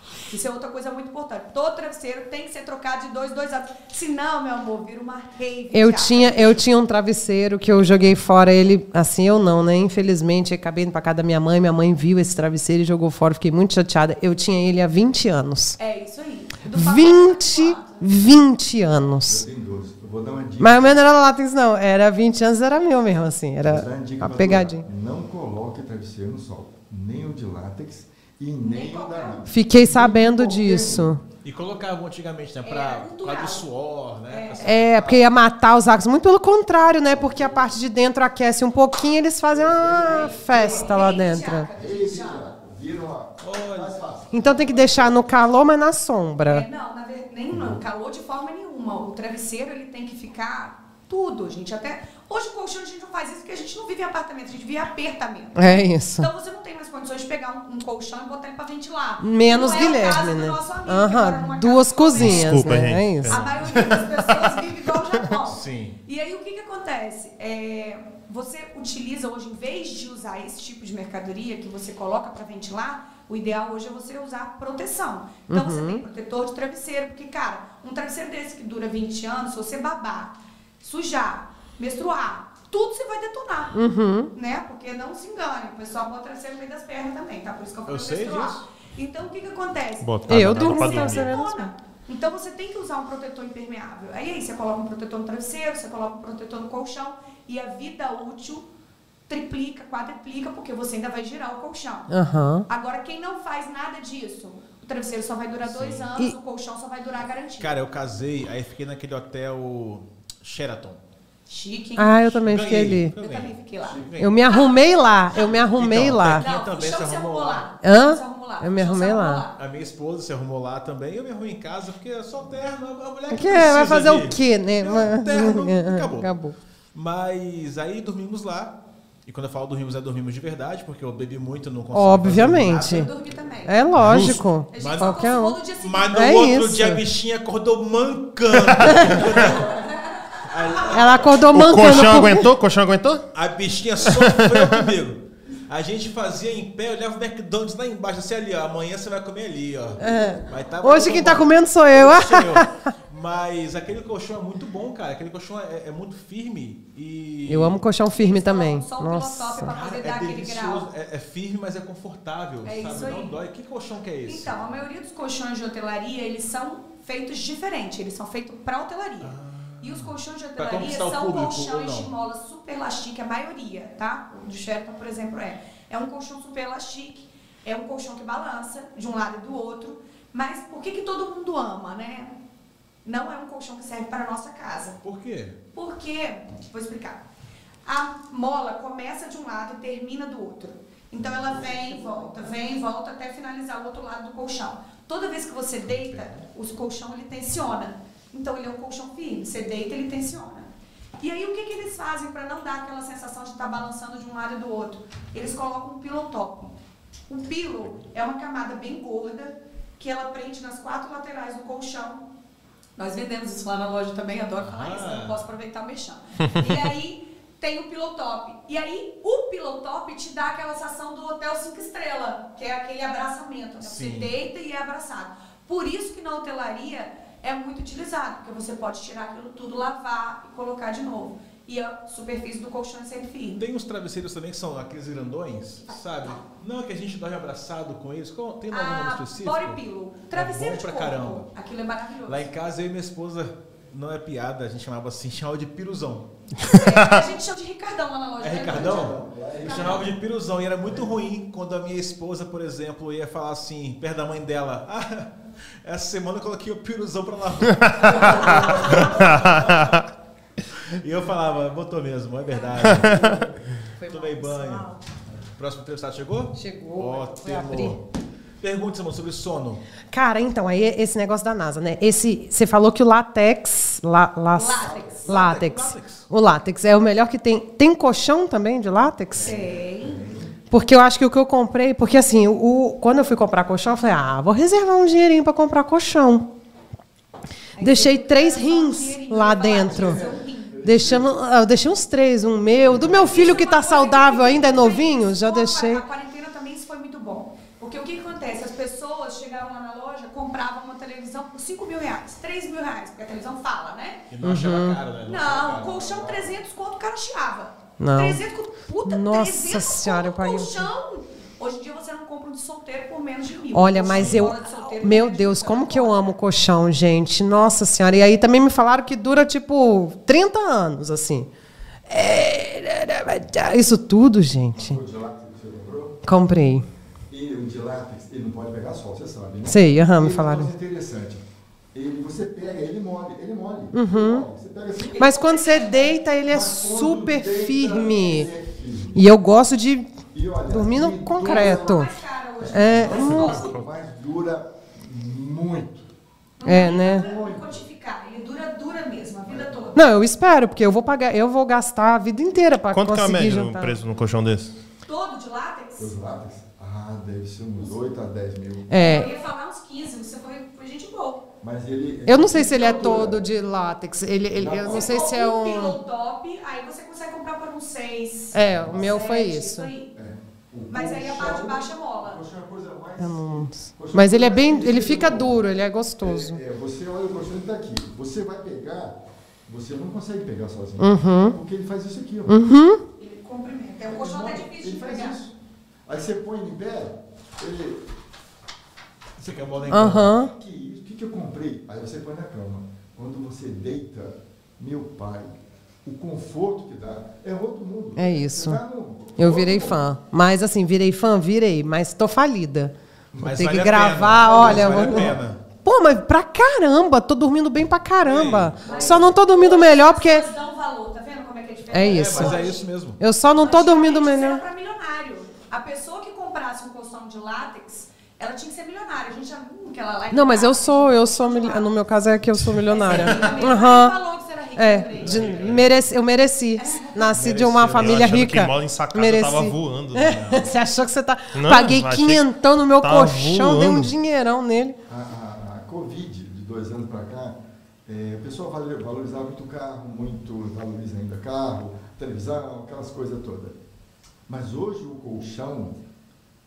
Isso é outra coisa muito importante. Todo travesseiro tem que ser trocado de dois em dois anos. Senão, meu amor, vira uma rave. Eu cara. tinha, eu tinha um travesseiro que eu joguei fora ele, assim eu não, né? Infelizmente, eu acabei indo pra casa da minha mãe, minha mãe viu esse travesseiro e jogou fora, fiquei muito chateada. Eu tinha ele há 20 anos. É isso aí. Do papai 20, quatro. 20 anos. Eu tenho 12. Eu vou dar uma dica. Mas o meu não era látex, não. Era 20 anos, era meu mesmo, assim. Vou dar Era uma dica a é pra pegadinha. turma. Não coloque travesseiro no sol. Nem o de látex, E nem o um. danado. Fiquei sabendo disso. E colocavam antigamente, né? Pra, Era por cultural. causa do suor, né? pra- É, porque ia matar os acos. Muito pelo contrário, né? Porque a parte de dentro aquece um pouquinho, eles fazem uma festa lá dentro. Enxaca, Ele gente, chama. vira, vira uma. Olha. Mais fácil. Então tem que deixar no calor, mas na É, sombra. não, na verdade, nem não, calor de forma nenhuma. O travesseiro ele tem que ficar tudo, gente. Até hoje o colchão a gente não faz isso porque a gente não vive em apartamento, a gente vive em apertamento. É isso. Então você não tem mais condições de pegar um, um colchão e botar ele pra ventilar. Menos não É o Guilherme, caso do né? nosso amigo que mora Aham, numa duas casa com ventilador. cozinhas, Desculpa, né? gente. É isso. A maioria das pessoas vive igual o Japão. Sim. E aí o que, que acontece? É, você utiliza hoje, em vez de usar esse tipo de mercadoria que você coloca para ventilar, o ideal hoje é você usar proteção. Então você tem protetor de travesseiro, porque, cara, um travesseiro desse que dura 20 anos, se você babar, sujar, menstruar, tudo você vai detonar. Né? Porque não se engane, o pessoal bota o travesseiro no meio das pernas também, tá? Por isso que eu Eu falei sei menstruar. disso. Então o que, que acontece? Botar Eu na cama durmo tá pra com dormir. travesseiro. Detona. Então você tem que usar um protetor impermeável. Aí, aí você coloca um protetor no travesseiro, você coloca um protetor no colchão e a vida útil triplica, quadriplica, porque você ainda vai girar o colchão. Aham. Agora, quem não faz nada disso, o travesseiro só vai durar dois anos, E- o colchão só vai durar garantido. Cara, eu casei, aí fiquei naquele hotel Sheraton. Chique, hein? Ah, eu também fiquei Ganhei. ali. Eu também fiquei lá. Eu me arrumei lá. Eu me arrumei Então, tem lá. Aqui Não, também o chão se se arrumou arrumou lá. lá. Hã? O chão se arrumou lá. Eu me O chão se arrumei arrumou lá. A minha esposa se arrumou lá também, eu me arrumei em casa, porque é só terno, a mulher que, Que é, precisa vai fazer de- o quê, né? É, terno, acabou. Acabou. Mas aí dormimos lá, e quando eu falo dormimos, é dormimos de verdade, porque eu bebi muito, não consegui fazer Obviamente. Eu dormi também. É lógico. A gente só Qualquer consumou um. no dia seguinte. tá Mas no É outro isso. dia a bichinha acordou mancando. Ela acordou O mancando. colchão por- aguentou? O colchão aguentou? A bichinha sofreu comigo. A gente fazia em pé, eu olhava o McDonald's lá embaixo, assim ali, ó. Amanhã você vai comer ali, ó. Mas tava Hoje muito quem tá bom. comendo sou eu. Hoje sou eu. Mas aquele colchão é muito bom, cara. Aquele colchão é, é muito firme e. Eu amo colchão firme também. Só um pilotop Nossa. pra Cara, poder é dar aquele grau. delicioso, é, é firme, mas é confortável, É sabe? isso Não aí. dói. Que colchão que é esse? Então, a maioria dos colchões de hotelaria, eles são feitos diferente, eles são feitos para hotelaria. E os colchões de Ah. Pra hotelaria conquistar o são público, ou colchões não? de mola super elastique, a maioria, tá? O de Sheraton, por exemplo, é. É um colchão super elastique, é um colchão que balança de um lado e do outro. Mas por que, que todo mundo ama, né? Não é um colchão que serve para a nossa casa. Por quê? Porque, vou explicar. A mola começa de um lado e termina do outro. Então ela vem e volta, vem e volta até finalizar o outro lado do colchão. Toda vez que você deita, o colchão ele tensiona. Então ele é um colchão firme. Você deita, ele tensiona. E aí o que, que eles fazem para não dar aquela sensação de estar balançando de um lado e do outro? Eles colocam um pillow top. O pillow é uma camada bem gorda que ela prende nas quatro laterais do colchão. Nós vendemos isso lá na loja também, adoro falar isso, não posso aproveitar o mexão. né? E aí tem o pillow top. E aí o pillow top te dá aquela sensação do hotel cinco estrelas, que é aquele abraçamento. Né? Você Sim. deita e é abraçado. Por isso que na hotelaria é muito utilizado, porque você pode tirar aquilo tudo, lavar e colocar de novo. E a superfície do colchão é sempre firme. Tem uns travesseiros também que são aqueles grandões, sabe? Não, é que a gente dorme abraçado com eles. Qual- Tem nome Tá. Ah, específico? É body pillow. Travesseiro bom de pra coco. caramba. Aquilo é maravilhoso. Lá em casa, eu e minha esposa, não é piada, a gente chamava assim, chamava de piruzão. É, a gente chama de Ricardão lá na loja. É né, Ricardão? Eu chamava de piruzão e era muito ruim quando a minha esposa, por exemplo, ia falar assim, perto da mãe dela, ah, essa semana eu coloquei o piruzão pra lavar. e eu falava, botou mesmo, é verdade. Foi Tomei banho. Próximo entrevistado chegou? Chegou, foi abrir. Ótimo. Pergunta, Simão, sobre sono. Cara, então, aí esse negócio da NASA, né? Esse, você falou que o látex, lá- lá- Látex. látex. Látex. O látex é o melhor que tem. Tem colchão também de látex? Tem. Porque eu acho que o que eu comprei, porque assim, o, quando eu fui comprar colchão, eu falei: "Ah, vou reservar um dinheirinho pra comprar colchão". Deixei três um rins lá dentro. Deixamos, ah, eu deixei uns três, um meu, do meu filho que tá saudável ainda, é novinho, já deixei. A quarentena também isso foi muito bom. Porque o que que acontece? As pessoas chegavam lá na loja, compravam uma televisão por 5 mil reais, 3 mil reais, porque a televisão fala, né? E não Uhum. achava caro, né? achava Não, caro. colchão 300 quanto o cara chiava. Não. 300 quanto- puta, Nossa 300 Senhora, eu quanto paguei- um colchão. Hoje em dia você não compra um de solteiro por menos de mil. Olha, Colchão mas de eu. bola de solteiro por Meu menos de Deus, mil, como tá que eu fora. amo colchão, gente. Nossa senhora. E aí também me falaram que dura, tipo, 30 anos, assim. É, Isso tudo, gente. O de lá que você comprou. Comprei. E e o de látex, ele não pode pegar sol, você sabe, né? Sei, aham, me Ele é um falaram. negócio interessante. Ele, você pega, ele mole, ele mole. Você pega assim, Mas quando você deita, ele é mas quando Uhum. super deita, firme. ele é firme. E eu gosto de E olha, dormir e no dura- concreto. mais cara hoje. É, Nossa, mas dura muito. Não É, tem né? pra Quantificar. Ele dura, dura mesmo, a vida toda. não, eu espero, porque eu vou pagar, eu vou gastar a vida inteira para Quanto que é a conseguir média no juntar. preço no colchão desse? Todo de Uhum. látex? Os látex, ah, deve ser uns 8 a 10 mil. É, Eu ia falar uns 15, você foi, foi gente boa. Mas ele... eu não sei se ele é dura. todo de látex. Ele, ele- eu não sei se é compra um. pillow top, aí você consegue comprar por uns 6. É, o meu foi isso. É. O Mas aí a colchão- parte de baixo é mola. colchão é a coisa mais- Eu não- colchão Mas ele é mais bem, ele difícil fica do mundo. duro, ele é gostoso. É, é, você olha o colchão ele tá aqui. Você vai pegar, você não consegue pegar sozinho. Uhum. Porque ele faz isso aqui, ó. Ele comprimenta. É um colchão até difícil Ele de faz pegar. isso. Aí você põe ele em pé, ele. Você quer bola em campo? Aham. O que, isso? O que, que eu comprei? Aí você põe na cama. Quando você deita, meu pai, o conforto que dá é outro mundo. É Você isso. tá no- Eu outro virei mundo. fã. Mas assim, virei fã, virei, mas tô falida. Vou Mas ter vale que a pena. gravar, Mas olha. vale a vou- pena. Pô, mas pra caramba, tô dormindo bem pra caramba. Só não tô dormindo melhor porque. Mas dá um valor, tá vendo como é que é diferente? É É, isso. mas é isso mesmo. Eu só não tô dormindo Antigamente, isso melhor. Era pra milionário. A pessoa que comprasse um colchão de látex, ela tinha que ser milionária. A gente já viu aquela lá. é Não, mas eu sou, eu sou. mil- No meu caso é que eu sou milionária. Aham. falou que você era rica, É, lembrei. de- mereci- eu mereci. Nasci de uma Mereci, eu família né? achando rica. que mola em sacada tava voando, né? Você achou que você tá. Não, Paguei achei que quinhentão no meu tava colchão, dei um voando. dinheirão nele. A, a- a Covid de dois anos para cá, é, o pessoal vale- valorizava muito o carro, muito valoriza ainda carro, televisão, aquelas coisas todas. Mas hoje o colchão,